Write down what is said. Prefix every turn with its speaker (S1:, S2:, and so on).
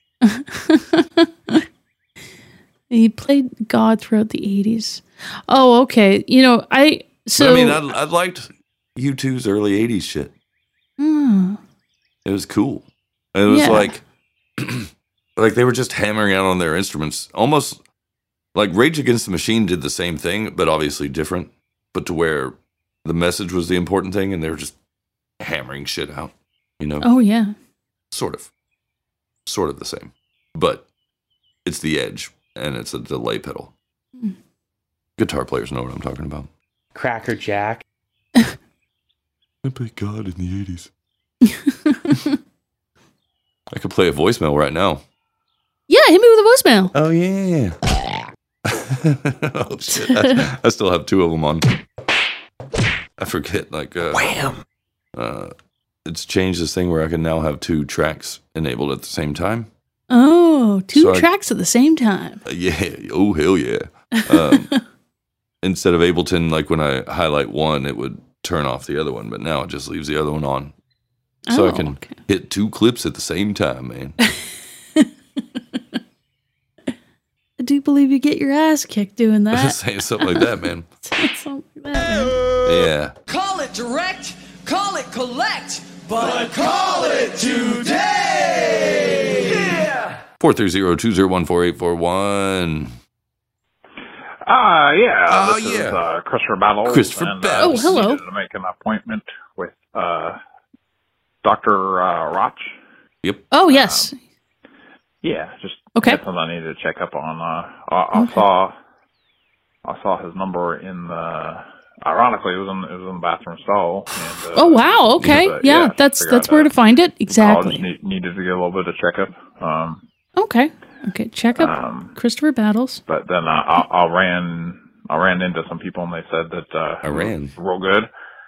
S1: He played God throughout the 80s. Oh, okay. You know, I so
S2: I mean, I, I liked U2's early '80s shit.
S1: Hmm.
S2: It was cool. And it was
S1: Yeah.
S2: like like they were just hammering out on their instruments. Almost like Rage Against the Machine did the same thing, but obviously different. But to where the message was the important thing and they were just hammering shit out. You know?
S1: Oh yeah.
S2: Sort of. Sort of the same. But it's the edge and it's a delay pedal.
S1: Hmm.
S2: Guitar players know what I'm talking about.
S3: Cracker Jack.
S2: I played God in the 80s. I could play a voicemail right now.
S1: Yeah, hit me with a voicemail.
S2: Oh yeah. oh shit! I, I still have two of them on. I forget. Like uh, wham. Uh, it's changed this thing where I can now have two tracks enabled at the same time.
S1: Oh, two
S2: So I-
S1: tracks at the same time.
S2: Uh, yeah. Oh hell yeah. Um, instead of Ableton, like when I highlight one, it would turn off the other one, but now it just leaves the other one on, so I
S1: Oh,
S2: can hit two clips at the same time, man.
S1: I do believe you get your ass kicked doing that.
S2: Say something like that, man.
S1: Something like that, man.
S2: Yeah.
S4: Call it direct, call it collect, but call it today.
S2: Four three zero two zero one four eight four one.
S5: Ah, yeah.
S2: Ah,
S5: this
S2: yeah.
S5: is uh, Christopher Battles.
S2: Christopher
S5: and, uh,
S2: Battles.
S5: I
S2: Oh, hello.
S5: needed to make an appointment with uh, Dr. Uh, Roch.
S2: Yep.
S1: Oh yes.
S2: Um,
S5: Yeah, just
S1: Okay.
S5: had something I needed to check up on. Uh, I, I saw I saw his number in the Ironically, it was in it was in the bathroom stall. And, uh,
S1: Oh wow. Okay.
S5: needed to-
S1: yeah, That's
S5: figure out
S1: that's where to find it.
S5: I
S1: Exactly.
S5: just ne- needed to get a little bit of checkup. Um,
S1: Okay. Okay. Check up
S5: um,
S1: Christopher Battles.
S5: but then I, I, I ran I ran into some people and they said that uh,
S2: I ran.
S5: real good.